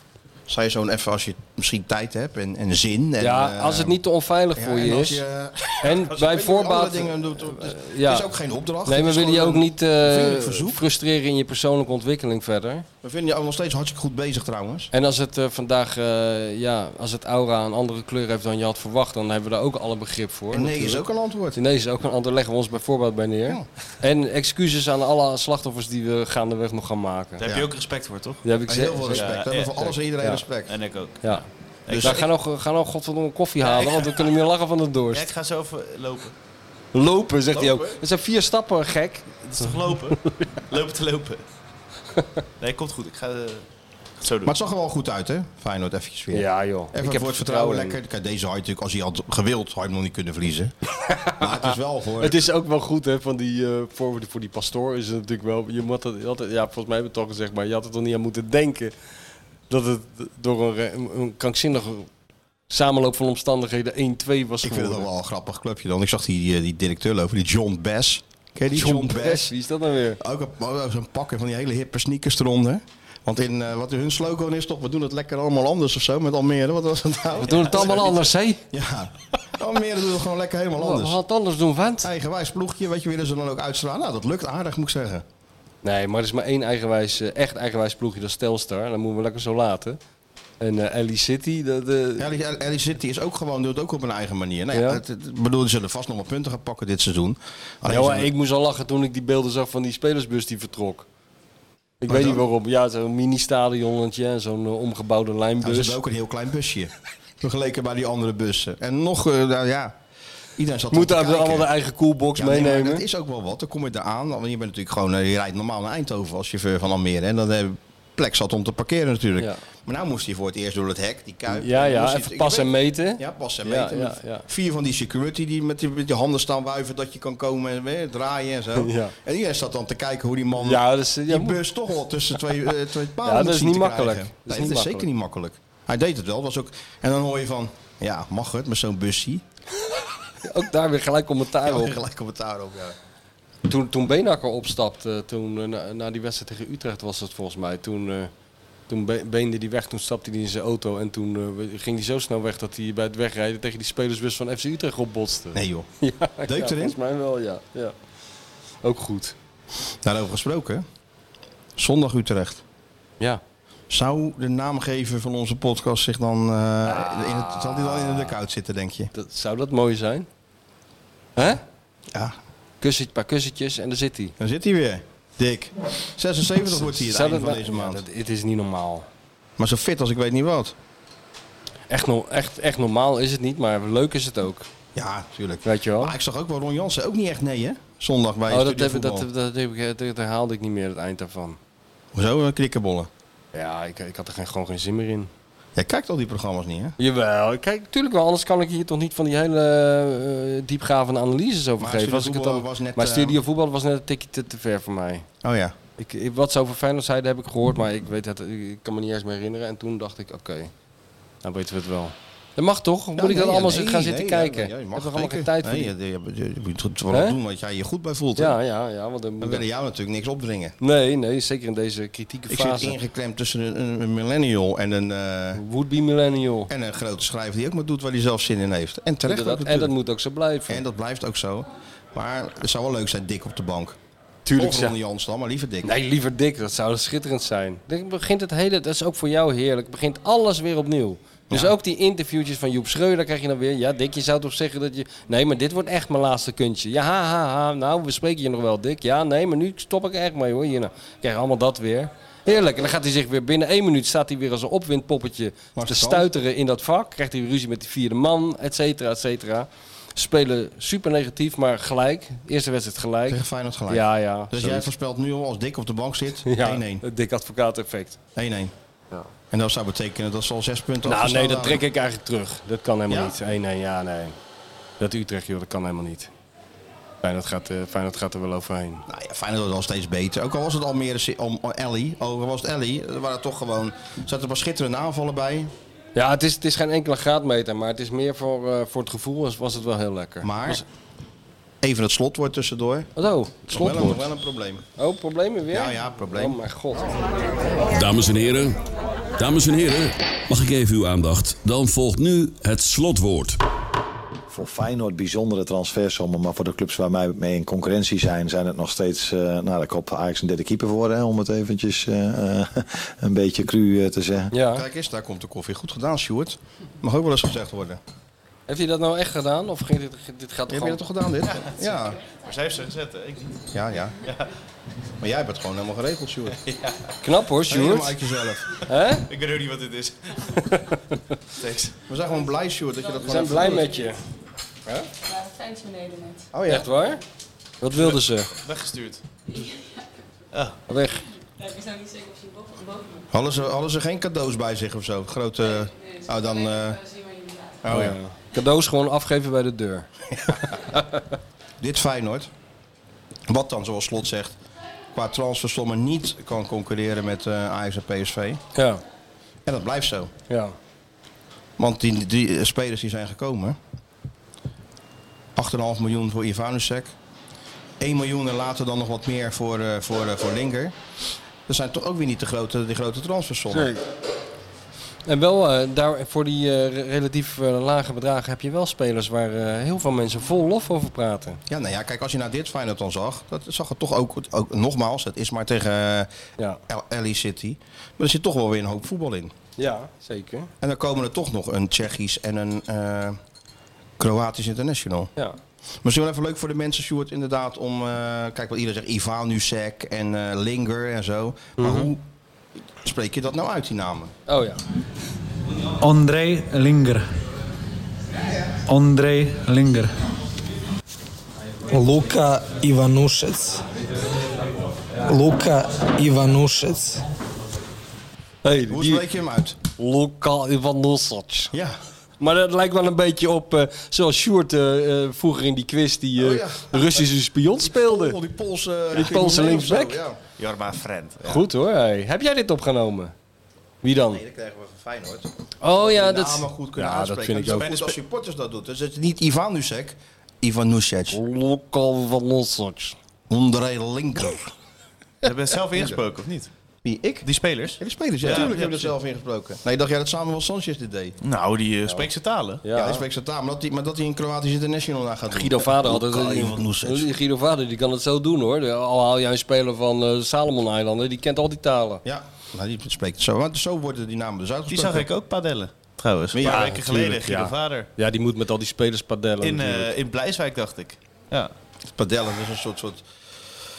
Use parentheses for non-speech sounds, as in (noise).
zou je zo'n even als je misschien tijd hebt en, en zin... En, Ja, eh, als het niet te onveilig ja, voor je en als is. je- eh, als en je bij weet hoe je andere voorbaat. Eh, dingen doet, het is- ja. Het is ook geen opdracht. Nee, maar Het is wil je gewoon ook een- niet eh, vriendelijk verzoek. frustreren in je persoonlijke ontwikkeling verder? We vinden je ook nog steeds hartstikke goed bezig trouwens. En als het eh, vandaag, eh, ja, als het aura een andere kleur heeft dan je had verwacht, dan hebben we daar ook alle begrip voor. En nee is natuurlijk. ook een antwoord. Nee is ook een ander, leggen we ons bij voorbaat bij neer. Ja. En excuses aan alle slachtoffers die we gaandeweg nog gaan maken. Daar heb je ook respect voor, toch? Die heb ik En ze- heel veel respect. Ja, we hebben voor echt, alles en iedereen ja. respect. En ik ook. Ja. Dus nou, ik- ga nog, ga nog godverdomme koffie halen, want we kunnen meer lachen van de Ja, dorst. ik ga zo even lopen. Lopen, zegt hij Lopen? ook. Dat zijn vier stappen, gek. Het is toch (laughs) lopen? lopen te lopen. Nee, komt goed. Ik ga eh, ik ga het zo doen. Maar het zag er wel goed uit, hè? Feyenoord eventjes weer. Ja, joh. Even voor het vertrouwen, lekker. Kijk, deze had je natuurlijk, als hij had gewild, had hij hem nog niet kunnen (laughs) verliezen. maar het is wel voor... Het is ook wel goed, hè, van die, eh, voor, voor die pastoor is het natuurlijk wel... Je moet dat, je had het- ja, volgens mij hebben we het al gezegd, maar je had er toch niet aan moeten denken... dat het door een, re- een krankzinnige samenloop van omstandigheden 1-2 was ik vind geworden. het ook wel een grappig clubje dan. Ik zag die, eh, die directeur lopen, die John Bess. Ken je die John Bess, wie is dat nou weer? Ook op- ook zo'n pakken van die hele hippe sneakers eronder. Want in eh, wat hun slogan is toch, we doen het lekker allemaal anders of zo met Almere. Wat was het nou? We doen het allemaal anders, hè? Ja. Almere doet het gewoon lekker helemaal Wat anders. had anders doen, vent? Eigenwijs ploegje, wat je willen ze dan ook uitstralen. Nou, dat lukt aardig, moet ik zeggen. Nee, maar er is maar één eigenwijs, eh, echt eigenwijs ploegje, dat is Telstar. Dat moeten we lekker zo laten. En eh Ellie City, dat, eh, Ellie, Ellie City is ook gewoon, doet het ook op een eigen manier. Nou ja, Ja. het- het- Ik bedoel, ze zullen vast nog wel punten gaan pakken dit seizoen. Alleen Ja, ze- maar ik moest al lachen toen ik die beelden zag van die spelersbus die vertrok. Ik weet niet waarom. Ja, zo'n mini-stadionnetje en zo'n eh, omgebouwde Nou, ze lijnbus. hadden ook een heel klein busje. (laughs) Vergeleken bij die andere bussen. En nog, eh, nou ja, iedereen zat Moet dan te daar allemaal de kijken. eigen coolbox Ja, nee, maar meenemen. dat is ook wel wat. Dan kom je daar aan. Want je, bent natuurlijk gewoon, eh, je rijdt normaal naar Eindhoven als chauffeur van Almere. En dan heb je plek zat om te parkeren natuurlijk. Ja. Maar nou moest hij voor het eerst door het hek, die kuip. ja, Dan ja, moest hij- even ik pas weet- en meten. Ja, pas en Ja, meten. ja, Met ja. Vier van die security die met, die met die handen staan wuiven dat je kan komen en eh, draaien en zo. (laughs) Ja. En iedereen staat dan te kijken hoe die man Ja, dus, eh, ja, die moet- bus toch wel tussen twee, eh, twee palen Ja, dat moet is zien niet te makkelijk. krijgen. Dat is Nee, niet dat is makkelijk. zeker niet makkelijk. Hij deed het wel. Was ook... En dan hoor je van, ja, mag het met zo'n busje? ook daar weer gelijk commentaar Ja, op. (laughs) gelijk commentaar op, ja. Toen, toen Beenakker opstapte, toen, eh, na, na die wedstrijd tegen Utrecht was dat volgens mij. Toen, eh, toen Be- beende die weg, toen stapte hij in zijn auto. En toen eh, we- ging hij zo snel weg dat hij bij het wegrijden tegen die spelersbus van FC Utrecht opbotste. Nee joh. (laughs) Ja, erin? ja, volgens mij wel, ja. ja. Ook goed. Daarover gesproken. Zondag Utrecht. Ja. Zou de naamgever van onze podcast zich dan... eh, in het, zal die dan in de dugout zitten, denk je? Dat, zou dat mooi zijn? Hè? Ja, Kussetje, paar kussentjes en daar zit hij. dan zit hij weer. Dik. 76 wordt hij het Zou einde dat van nou- deze Ja, maand. dat- Het is niet normaal. Maar zo fit als ik weet niet wat. Echt, no- echt, echt normaal is het niet, maar leuk is het ook. Ja, tuurlijk. Weet je wel? Maar Ah, ik zag ook wel Ron Jansen ook niet echt nee, hè? Zondag bij Oh, dat, Studio heb, dat, Voetbal. dat, heb ik, dat herhaalde ik niet meer, het eind daarvan. Zo, eh, knikkenbollen. Ja, ik, ik had er geen- gewoon geen zin meer in. Jij kijkt al die programma's niet, hè? Jawel, kijk, tuurlijk wel. Anders kan ik hier toch niet van die hele eh, diepgravende analyses over Maar geven. Studio Als ik het Voetbal dan... was net, maar eh, studio voetbal was net een tikje te, te ver voor mij. Oh ja. Ik, ik- wat ze over Feyenoord zeiden heb ik gehoord, maar ik, weet het, ik kan me niet eens meer herinneren. En toen dacht ik, oké, nou weten we het wel. Dat mag toch? Moet Ja, ik dan nee, allemaal ja, zo nee, gaan nee, zitten ja, kijken? ja, Ik je heb mag er allemaal kijken. geen tijd voor. Nee, die- je, je- je- je moet het vooral Hè? doen wat jij je goed bij voelt. hè? Ja, ja, ja. Want dan We moet willen ik- jou natuurlijk niks opdringen. nee, nee, zeker in deze kritieke Ik zit fase. ingeklemd tussen een, een millennial en een, eh, Would-be millennial. en een grote schrijver die ook maar doet waar hij zelf zin in heeft. En terecht Inderdaad, ook en dat natuurlijk. moet ook zo blijven. En dat blijft ook zo. Maar het zou wel leuk zijn, dik op de bank. Tuurlijk, Of ja. Nou, Ron Jans dan, maar liever dik. Nee, liever dik, dat zou schitterend zijn. Dan begint het hele, dat is ook voor jou heerlijk, begint alles weer opnieuw. Dus ook die interviewtjes van Joep Schreuder krijg je dan weer. Ja, Dick, je zou toch zeggen dat je... Nee, maar dit wordt echt mijn laatste kuntje. Ja, ha, ha, ha. Nou, we spreken je nog wel, Dick. Ja, nee, maar nu stop ik er echt mee, hoor. Hier, nou. Krijg je allemaal dat weer. Heerlijk. En dan gaat hij zich weer binnen één minuut... staat hij weer als een opwindpoppetje te Marcel. stuiteren in dat vak. Krijgt hij ruzie met die vierde man, et cetera, et cetera. Spelen super negatief, maar gelijk. Eerste wedstrijd gelijk. Tegen Feyenoord gelijk. Ja, ja. dus jij zoiets. voorspelt nu al als dik op de bank zit, 1-1. 1-1. Ja, het dik advocaat effect. En dat zou betekenen dat ze al zes punten Nou nee, afgestaan dat hadden. trek ik eigenlijk terug. Dat kan helemaal Ja? niet. Nee, nee, ja, nee. Dat Utrecht, joh, dat kan helemaal niet. Feyenoord gaat, eh, Feyenoord gaat er wel overheen. Nou ja, Feyenoord wordt al steeds beter. Ook al was het Almere Ci- om om Ellie, ook al was het Ellie, er waren toch gewoon, er zaten wel schitterende aanvallen bij. Ja, het is, het is geen enkele graadmeter, maar het is meer voor, eh, voor het gevoel was, was het wel heel lekker. Maar even het slotwoord tussendoor. Nog Wat oh, wel een- Nog slotwoord. wel een probleem. Oh, problemen weer? Ja, ja, probleem. Oh mijn god. Dames en heren, dames en heren, mag ik even uw aandacht? Dan volgt nu het slotwoord. Voor Feyenoord bijzondere transfersommen, maar voor de clubs waar wij mee in concurrentie zijn, zijn het nog steeds, eh nou ik hoop Ajax een derde keeper voor, hè, om het eventjes eh, (laughs) eh, een beetje cru eh, te zeggen. Ja. Kijk eens, daar komt de koffie. Goed gedaan, Stuart. Mag ook wel eens gezegd worden. Heeft hij dat nou echt gedaan? Of ging dit, dit gaat toch Heb je dat toch gedaan, dit? Ja, Maar zij heeft ze gezet, hè? Ik niet. ja, ja. Maar jij hebt het gewoon helemaal geregeld, Stuart. gewoon- Knap hoor, Helemaal Stuart. uit jezelf. Hè? Ik weet ook niet wat dit (laughs) is. Thanks. We zijn gewoon blij, Stuart, dat je dat We gewoon zijn even blij doet. met je. Ja, dat zijn ze beneden net. Oh ja. Echt waar? Wat wilden ze? Weggestuurd. Weg. Ja, ik ben zo niet zeker of ze boven boven doen. Hadden ze, hadden ze geen cadeaus bij zich of zo? Grote... Oh, dan... eh, Dan zien we jullie later. oh ja. Eh, Cadeaus gewoon afgeven bij de deur. Dit Feyenoord, wat dan zoals Slot zegt, qua transfersommen niet kan concurreren met eh Ajax en PSV. Ja, En dat blijft zo. ja. Want die, die eh, spelers die zijn gekomen, 8,5 miljoen voor Ivanusek, 1 miljoen en later dan nog wat meer voor, eh, voor, eh, voor Linker. Dat zijn toch ook weer niet de grote, de grote transfersommen. En wel, eh, daar, voor die eh, re- relatief eh, lage bedragen heb je wel spelers waar eh, heel veel mensen vol lof over praten. Ja, nou ja, kijk, als je naar dit Feyenoord dan zag, dat zag het toch ook, ook nogmaals, het is maar tegen eh, Ja, LA City. Maar er zit toch wel weer een hoop voetbal in. ja zeker. En dan komen er toch nog een Tsjechisch en een eh, Kroatisch international. Ja. Misschien wel even leuk voor de mensen, Stuart, inderdaad, om... eh, kijk, wat iedereen zegt, Ivanusek en eh, Linger en zo. Maar Mhm. hoe spreek je dat nou uit, die namen? Oh ja. André Linger. André Linger. Luka Ivanušec. Luka Ivanušec. Hey, Hoe spreek je hem uit? Lokal Ivan Nossac. Ja. Maar dat lijkt wel een beetje op eh, zoals Sjoerd eh, eh, vroeger in die quiz die eh, Oh ja. Russische spion speelde. Oh, die Poolse... Die Poolse crimineel of zo, linksback? Ja. Jorma Friend. Ja. Goed hoor. hey. Heb jij dit opgenomen? Wie dan? Nee, dat krijgen we van Nou, Feyenoord. Oh ja, Ja, dat. dat... namen goed kunnen ja, dat aanspreken. vind ik het is goed als supporters dat doet. Dus het is niet Ivanusek, Ivanusek. Lokal van Nossac. Ondrej Linker. Hebben ze zelf ingesproken, of niet? Wie, ik? Die spelers? Ja, die spelers, ja. Ja, Natuurlijk ja, hebben we dat zelf ingesproken. Nee, dacht jij dat Samuel Sanchez dit deed? Nou, die eh, spreekt zijn talen. Ja, hij spreekt zijn taal, maar dat hij- maar dat hij een Kroatisch international naar gaat doen. Guido Vader had het. eh, Luka Ivanusek. Guido Vader die kan het zo doen hoor. De- Al haal jij een speler van eh Salomon-eilanden, die kent al die talen. Ja, nou, die spreekt het zo. Want zo worden die namen dus Die uitgesproken. zag ik ook padellen, trouwens. Een Ja, paar weken geleden, tuurlijk, Guido ja. Vader. Ja, die moet met al die spelers padellen. In, natuurlijk. eh in Blijswijk, dacht ik. Ja. Padellen is een soort, soort...